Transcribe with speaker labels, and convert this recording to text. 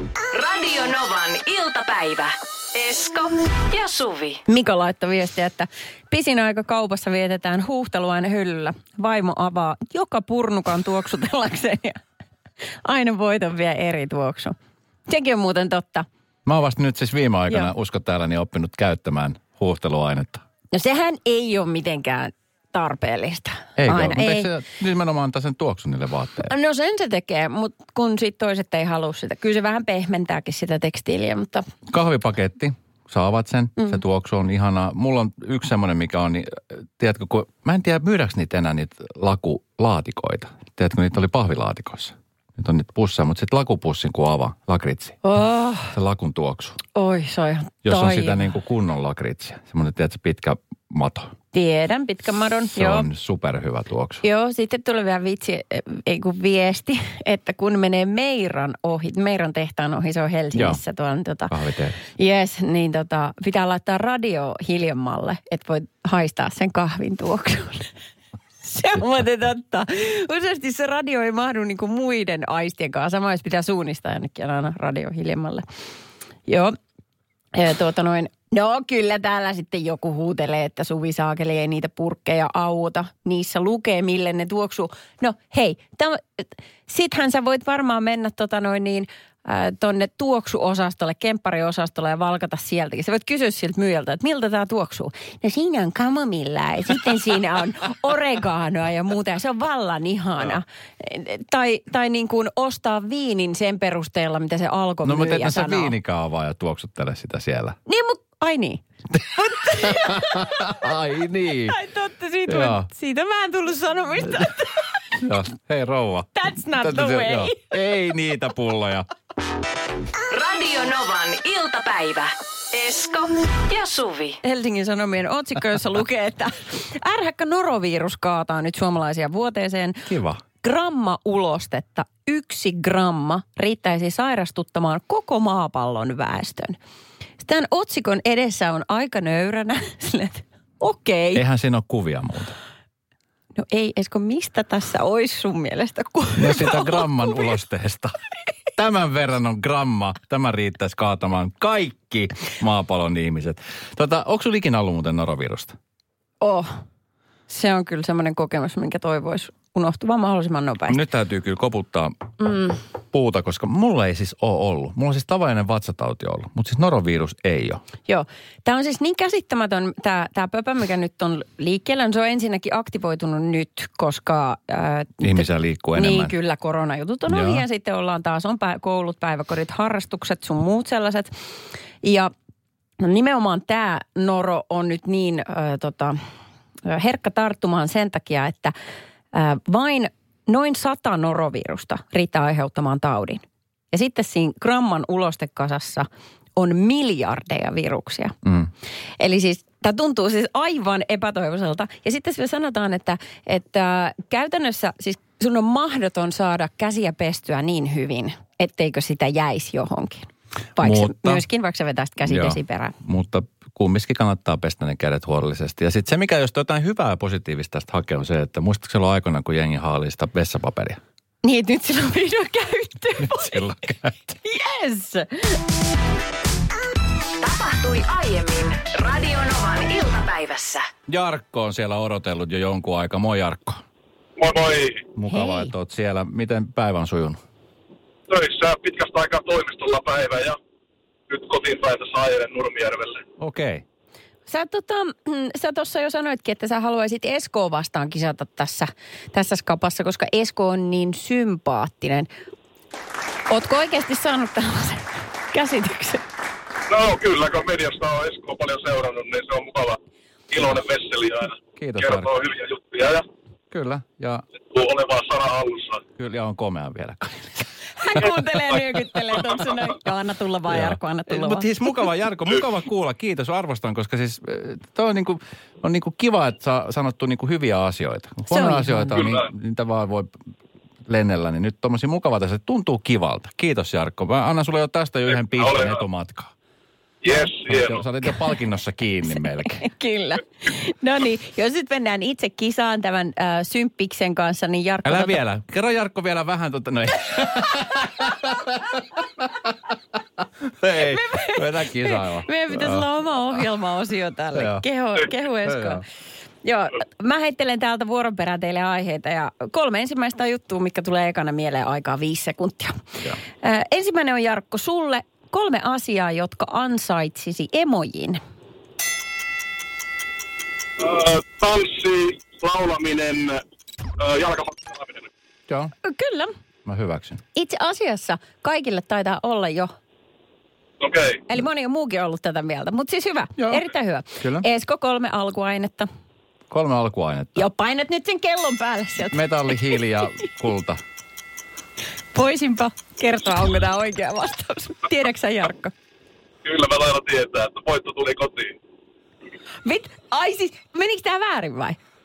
Speaker 1: Radio Novan iltapäivä. Esko ja Suvi.
Speaker 2: Mika laittoi viestiä, että pisin aika kaupassa vietetään huuhteluaine hyllyllä. Vaimo avaa joka purnukan tuoksutellakseen ja aina voiton vie eri tuoksu. Sekin on muuten totta.
Speaker 3: Mä oon vasta nyt siis viime aikana,
Speaker 2: Joo.
Speaker 3: usko täällä, niin oppinut käyttämään huuhteluainetta.
Speaker 2: No sehän ei ole mitenkään tarpeellista.
Speaker 3: Eikö?
Speaker 2: Aina.
Speaker 3: Mutta
Speaker 2: Ei.
Speaker 3: eikö se nimenomaan antaa sen tuoksun niille vaatteille?
Speaker 2: No sen se tekee, mutta kun sit toiset ei halua sitä. Kyllä se vähän pehmentääkin sitä tekstiiliä, mutta
Speaker 3: Kahvipaketti, sä avaat sen, mm. se tuoksu on ihanaa. Mulla on yksi semmoinen, mikä on, niin, äh, tiedätkö, kun, mä en tiedä myydäänkö niitä enää niitä lakulaatikoita. Tiedätkö, niitä oli pahvilaatikoissa. Nyt on niitä pusseja, mutta sitten lakupussin kun avaa, lakritsi,
Speaker 2: oh,
Speaker 3: se lakun tuoksu.
Speaker 2: oi se on ihan
Speaker 3: Jos on sitä
Speaker 2: taivaan.
Speaker 3: niin kuin kunnon lakritsia, semmoinen, tiedätkö, pitkä mato.
Speaker 2: Tiedän, pitkän madon.
Speaker 3: Se
Speaker 2: joo.
Speaker 3: on superhyvä tuoksu.
Speaker 2: Joo, sitten tuli vielä vitsi, ei kun viesti, että kun menee Meiran ohi, Meiran tehtaan ohi, se on Helsingissä tuolla. niin Tota,
Speaker 3: Kahviteeri.
Speaker 2: Jes, niin tota, pitää laittaa radio hiljemmalle, että voi haistaa sen kahvin tuoksun. Se on muuten totta. Useasti se radio ei mahdu niin kuin muiden aistien kanssa. Sama jos pitää suunnistaa jonnekin aina radio hiljemmalle. Joo. Ja tuota noin, no kyllä täällä sitten joku huutelee, että Suvi Saakeli ei niitä purkkeja auta. Niissä lukee, mille ne tuoksuu. No hei, täm, sittenhän sä voit varmaan mennä tota noin niin, äh, tonne tuoksuosastolle, kemppariosastolle ja valkata sieltäkin. Sä voit kysyä siltä myyjältä, että miltä tämä tuoksuu. No siinä on kamomilla ja sitten siinä on oregaanoa ja muuta ja se on vallan ihana. Tai, tai niin kuin ostaa viinin sen perusteella, mitä se alkoi
Speaker 3: No mutta
Speaker 2: myyjä
Speaker 3: ethän sä
Speaker 2: sanoo.
Speaker 3: viinikaavaa ja tuoksuttele sitä siellä.
Speaker 2: Niin, mut, ai niin.
Speaker 3: Ai niin.
Speaker 2: Ai totta, siitä,
Speaker 3: Joo.
Speaker 2: mä, siitä mä en tullut sanomista.
Speaker 3: Joo. Hei rouva.
Speaker 2: That's not
Speaker 3: Tätä
Speaker 2: the
Speaker 3: se-
Speaker 2: way.
Speaker 3: joo. Ei niitä pulloja.
Speaker 1: Radio Novan iltapäivä. Esko ja Suvi.
Speaker 2: Helsingin Sanomien otsikko, jossa lukee, että ärhäkkä norovirus kaataa nyt suomalaisia vuoteeseen.
Speaker 3: Kiva.
Speaker 2: Gramma ulostetta, yksi gramma, riittäisi sairastuttamaan koko maapallon väestön. Tämän otsikon edessä on aika nöyränä, silleen, että okei.
Speaker 3: Eihän siinä ole kuvia muuta.
Speaker 2: No ei, Esko, mistä tässä olisi sun mielestä? ku-
Speaker 3: No sitä gramman ulosteesta. Tämän verran on gramma. Tämä riittäisi kaatamaan kaikki maapallon ihmiset. Tota, onko sulla ikinä ollut muuten norovirusta?
Speaker 2: Oh. Se on kyllä semmoinen kokemus, minkä toivoisi unohtuvan mahdollisimman nopeasti.
Speaker 3: Nyt täytyy kyllä koputtaa mm. puuta, koska mulla ei siis ole ollut. Mulla on siis tavallinen vatsatauti ollut, mutta siis norovirus ei ole.
Speaker 2: Joo. Tämä on siis niin käsittämätön, tämä, tämä pöpö, mikä nyt on liikkeellä. niin Se on ensinnäkin aktivoitunut nyt, koska... äh, Ää,
Speaker 3: Ihmisiä liikkuu enemmän.
Speaker 2: Niin kyllä, koronajutut on
Speaker 3: Joo.
Speaker 2: ohi ja sitten ollaan taas, on pä- koulut, päiväkodit, harrastukset, sun muut sellaiset. Ja no nimenomaan tämä noro on nyt niin ö, tota, ö, herkkä tarttumaan sen takia, että ö, vain noin sata norovirusta riittää aiheuttamaan taudin. Ja sitten siinä gramman ulostekasassa on miljardeja viruksia.
Speaker 3: Mm.
Speaker 2: Eli siis tämä tuntuu siis aivan epätoivoiselta. Ja sitten vielä sanotaan, että, että käytännössä siis sun on mahdoton saada käsiä pestyä niin hyvin, etteikö sitä jäisi johonkin. Vaikka
Speaker 3: Mutta-
Speaker 2: Mutta, myöskin vaikka sä vetäisit
Speaker 3: Joo.
Speaker 2: käsidesi perään.
Speaker 3: Mutta kumminkin kannattaa pestä ne kädet huolellisesti. Ja sitten se, mikä jos jotain hyvää ja positiivista tästä hakee, on se, että muistatko silloin aikoinaan, kun jengi haalii sitä vessapaperia?
Speaker 2: Niin, että nyt sillä on vihdoin käyttöön.
Speaker 3: Silloin käytti.
Speaker 2: Yes!
Speaker 1: Tapahtui aiemmin Radionovan iltapäivässä.
Speaker 3: Jarkko on siellä odotellut jo jonkun aikaa. Moi Jarkko.
Speaker 4: Moi moi.
Speaker 3: Mukavaa,
Speaker 2: Hei.
Speaker 3: että oot siellä. Miten päivä on sujunut?
Speaker 4: Töissä pitkästä aikaa toimistolla päivä ja nyt kotiin päin tässä ajelen Nurmijärvelle.
Speaker 3: Okei. Okay.
Speaker 2: Sä, tota, mm, sä tuossa jo sanoitkin, että sä haluaisit Eskoa vastaan kisata tässä, tässä skapassa, koska Esko on niin sympaattinen. Ootko oikeasti saanut tällaisen käsityksen?
Speaker 4: No kyllä, kun mediasta on Esko paljon seurannut, niin se on mukava iloinen vesseli aina.
Speaker 3: Kiitos,
Speaker 4: Kertoo
Speaker 3: Arko.
Speaker 4: hyviä juttuja ja
Speaker 3: Kyllä. Ja
Speaker 4: tuo olevaa sana hallussa.
Speaker 3: kyllä ja on komea vielä.
Speaker 2: Hän kuuntelee ja nyökyttelee tuossa noin. Joo, anna tulla vaan Jarkko, anna tulla
Speaker 3: Mutta
Speaker 2: vaan.
Speaker 3: siis mukava Jarkko, mukava kuulla. Kiitos, arvostan, koska siis äh, toi on, niinku, on niinku kiva, että saa sanottu niinku hyviä asioita.
Speaker 2: on
Speaker 3: Huonoja
Speaker 2: ihan-
Speaker 3: asioita, on, niin,
Speaker 4: Kyllä.
Speaker 3: niitä vaan voi lennellä, niin nyt tommosia mukavaa tässä. Tuntuu kivalta. Kiitos Jarkko. Mä annan sulle jo tästä jo yhden
Speaker 4: Ole
Speaker 3: pisteen
Speaker 4: hyvä.
Speaker 3: etumatkaa.
Speaker 4: Yes, hieno.
Speaker 3: Sä olet jo palkinnossa kiinni melkein.
Speaker 2: Kyllä. No niin, jos nyt mennään itse kisaan tämän äh, symppiksen kanssa, niin Jarkko...
Speaker 3: Älä
Speaker 2: tota-
Speaker 3: vielä. Kerro Jarkko vielä vähän tota, no ei. ei, vedä kisaa
Speaker 2: Meidän pitäisi olla oma ohjelmaosio tälle.
Speaker 3: Joo.
Speaker 2: Keho, kehu
Speaker 3: Joo.
Speaker 2: Eskoa. Joo, mä heittelen täältä vuoron perään teille aiheita ja kolme ensimmäistä juttua, mikä tulee ekana mieleen aikaa viisi sekuntia.
Speaker 3: Joo.
Speaker 2: Ö, ensimmäinen on Jarkko sulle kolme asiaa, jotka ansaitsisi emojin.
Speaker 4: Öö, tanssi, laulaminen, öö, jalkapallolaminen.
Speaker 3: Joo,
Speaker 2: Kyllä.
Speaker 3: mä hyväksyn.
Speaker 2: Itse asiassa kaikille taitaa olla jo
Speaker 4: Okei. Okay.
Speaker 2: Eli moni on muukin ollut tätä mieltä, mutta siis hyvä,
Speaker 3: Joo.
Speaker 2: Joo. erittäin hyvä.
Speaker 3: Kyllä.
Speaker 2: Esko kolme alkuainetta.
Speaker 3: Kolme alkuainetta.
Speaker 2: Ja painat nyt sen kellon päälle sieltä.
Speaker 3: Metalli, hiili ja kulta.
Speaker 2: Voisinpa kertoa, onko tämä oikea vastaus. Tiedätkö sä, Jarkko?
Speaker 4: Kyllä mä aina tietää, että voitto tuli kotiin.
Speaker 2: Mit? Ai siis, menikö tämä väärin vai?